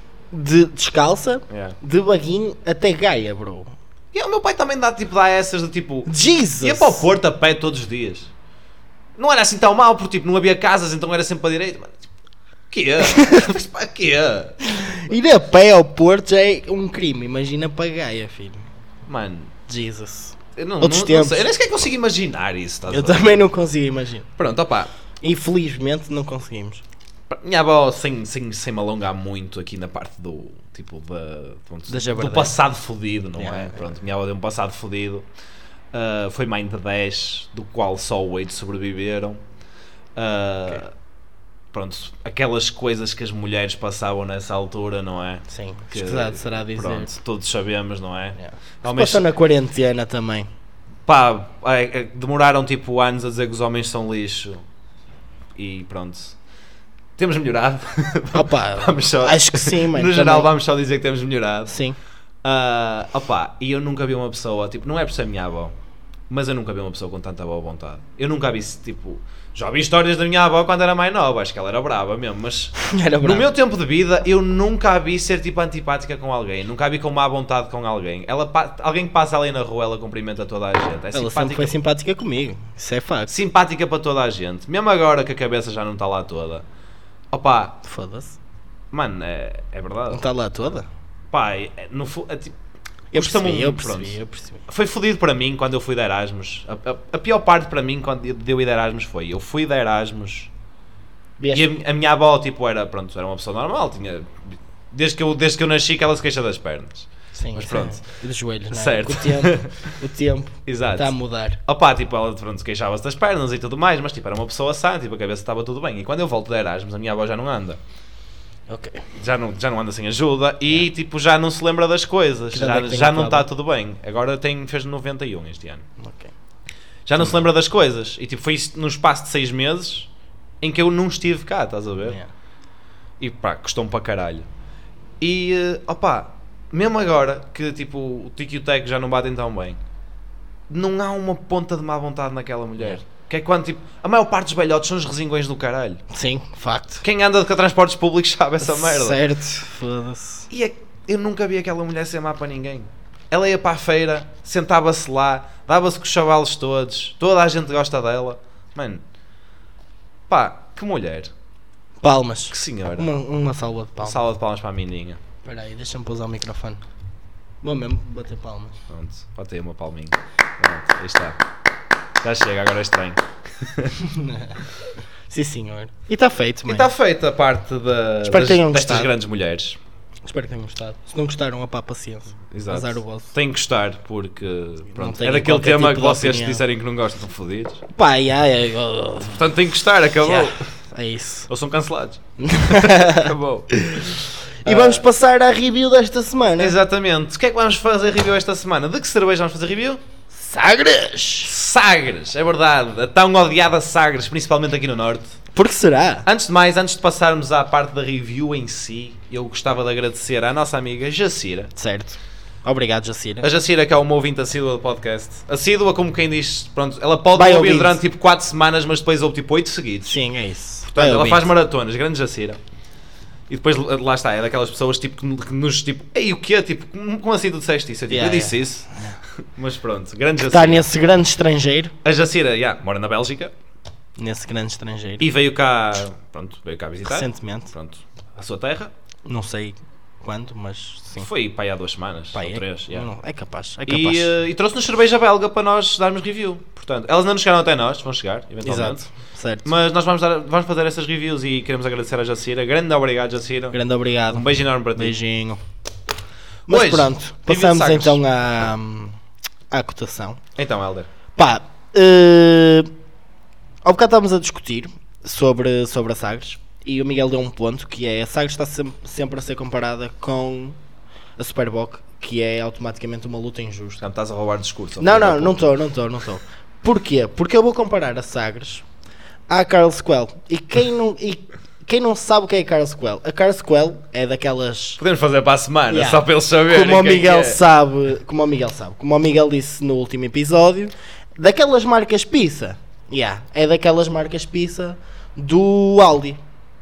de, descalça, Yeah. de baguinho até Gaia, bro. E é, o meu pai também dá, tipo, dá essas de tipo, Jesus! ia para o Porto a pé todos os dias. Não era assim tão mal, porque tipo, não havia casas, então era sempre para a direita, mano. Tipo, quê? Mas para quê? Ir a pé ao Porto já é um crime, imagina para Gaia, filho. Mano, Jesus. eu não, não- Outros não tempos. sei, eu nem sequer consigo imaginar isso, estás Eu a ver? também não consigo imaginar. Pronto, opá. Infelizmente não conseguimos. Minha avó, sem, sem, sem me alongar muito aqui na parte do tipo da, pronto, Da do jabardeira. passado fodido, não Yeah, é? yeah. Pronto, minha avó deu um passado fodido. Ah, foi mãe de 10, do qual só 8 sobreviveram. Ah, Pronto, aquelas coisas que as mulheres passavam nessa altura, não é? Sim, Que, escusado será dizer. Pronto, todos sabemos, não é? Yeah. Ao Se menos- passou na quarentena também. Pá, é- é- demoraram tipo anos a dizer que os homens são lixo e pronto. Temos melhorado. Opa, Vamos só- acho que sim, mano. no geral, também. vamos só dizer que temos melhorado. Sim. Ah, opa, e eu nunca vi uma pessoa, tipo, não é por ser minha avó, mas eu nunca vi uma pessoa com tanta boa vontade. Eu nunca vi, tipo, já vi histórias da minha avó quando era mais nova, acho que ela era brava mesmo, mas Era no bravo. meu tempo de vida eu nunca a vi ser tipo antipática com alguém, nunca a vi com má vontade com alguém. Ela, pa- alguém que passa ali na rua, ela cumprimenta toda a gente. É Ela sempre simpática, foi assim. simpática comigo. Isso é facto. simpática para toda a gente, mesmo agora que a cabeça já não está lá toda. Opa, Foda-se. mano, é, é Não verdade. está lá toda? Pá, é- é- no fu- é tipo, Eu Custa-me percebi, um- eu percebi, pronto. eu percebi. Foi fodido para mim quando eu fui de Erasmus. A, a- a pior parte para mim quando eu- de eu ir de Erasmus foi eu fui de Erasmus e Vieste- a, a minha avó tipo era, pronto, era uma pessoa normal, tinha desde que eu desde que eu nasci que ela se queixa das pernas. Sim, é- mas sim. pronto. E dos joelhos, não é? Certo. Com O tempo, o tempo Exato. está a mudar. Opa, tipo, ela pronto, queixava-se das pernas e tudo mais, mas tipo, era uma pessoa sã, tipo, a cabeça estava tudo bem. E quando eu volto de Erasmus, a minha avó já não anda. Ok. Já não, já não anda sem ajuda e tipo, já não se lembra das coisas. Que idade Já, é que tem já a não tua está avó? tudo bem. Agora tem, fez 91 este ano. ok. já não se lembra das coisas. E tipo, foi isso num espaço de seis meses em que eu não estive cá, estás a ver? Yeah. E pá, custou-me para caralho. E eh, opá, mesmo agora que tipo o Tiki e o Teco já não batem tão bem, não há uma ponta de má vontade naquela mulher. Que é quando tipo, a maior parte dos velhotes são os resingões do caralho. Sim, facto. Quem anda de transportes públicos sabe é essa merda. Certo, foda-se. E é- eu nunca vi aquela mulher ser má para ninguém. Ela ia para a feira, sentava-se lá, dava-se com os chavalos todos, toda a gente gosta dela. Mano, pá, que mulher, Palmas. que senhora. Uma, uma salva de palmas. Sala de palmas para a menininha. Espera aí, deixa-me pousar o microfone. Vou mesmo bater palmas. Pronto, botei uma palminha. Pronto, aí está. Já chega, agora é este trem. Sim, senhor. E está feito, E tá mano. está feita a parte da, Espero das, que tenham destas gostado. grandes mulheres. Espero que tenham gostado. Se não gostaram, opá, paciência. Exato. Azar o vosso. Tem que gostar, porque pronto, tenho é daquele qualquer tema tipo que de vocês opinião. disserem que não gostam, estão fodidos. Pá, yeah, yeah, oh, oh. Portanto, tem que gostar, acabou. Yeah, É isso. Ou são cancelados. Acabou. Ah. E vamos passar à review desta semana. Exatamente. O que é que vamos fazer review esta semana? De que cerveja vamos fazer review? Sagres! Sagres, é verdade. A tão odiada Sagres, principalmente aqui no Norte. Por que será? Antes de mais, antes de passarmos à parte da review em si, eu gostava de agradecer à nossa amiga Jacira. Certo. Obrigado, Jacira. A Jacira, que é uma ouvinte assídua do podcast. Assídua, como quem diz, pronto, ela pode Vai ouvir ouvindo. durante tipo 4 semanas, mas depois ouve tipo 8 seguidos. Sim, é isso. Portanto, É, ela ouvinte. faz maratonas, grande Jacira. E depois, lá está, é daquelas pessoas tipo, que- que nos tipo, ei, o quê? Tipo, como como assim tu disseste isso? Eu, tipo, Yeah, Tá eu disse isso. Mas pronto, grande Jacira. Está nesse grande estrangeiro. A Jacira, yeah, mora na Bélgica Nesse grande estrangeiro. e veio cá, pronto, veio cá visitar. Recentemente. Pronto, a sua terra. Não sei quando, mas sim. Foi para aí há duas semanas, Pá, ou é, três. yeah. não, é capaz. É capaz. E, eh, e trouxe-nos cerveja belga para nós darmos review. Portanto, elas ainda não chegaram até nós, vão chegar, eventualmente. Exato. Certo. Mas nós vamos, dar- vamos fazer essas reviews e queremos agradecer à Jacira. Grande obrigado, Jacira. Grande obrigado. Um beijo enorme para ti. Beijinho. Mas Hoje, pronto, David passamos Sagres. então à, à cotação. Então, Helder. Pá, eh, ao bocado estávamos a discutir sobre, sobre a Sagres e o Miguel deu um ponto que é a Sagres está sem- sempre a ser comparada com a Superboc, que é automaticamente uma luta injusta. Portanto, estás a roubar discurso. Não, não, não estou, não estou, não estou. Porquê? Porque eu vou comparar a Sagres à Carl Squel. E quem não, e quem não sabe o que é a Carl Squel? A Carl Squel é daquelas Podemos fazer para a semana, Yeah. só para eles saberem. como o quem é que Miguel é. sabe, como o Miguel sabe, como o Miguel disse no último episódio, daquelas marcas pizza. Yeah, é daquelas marcas pizza do Aldi.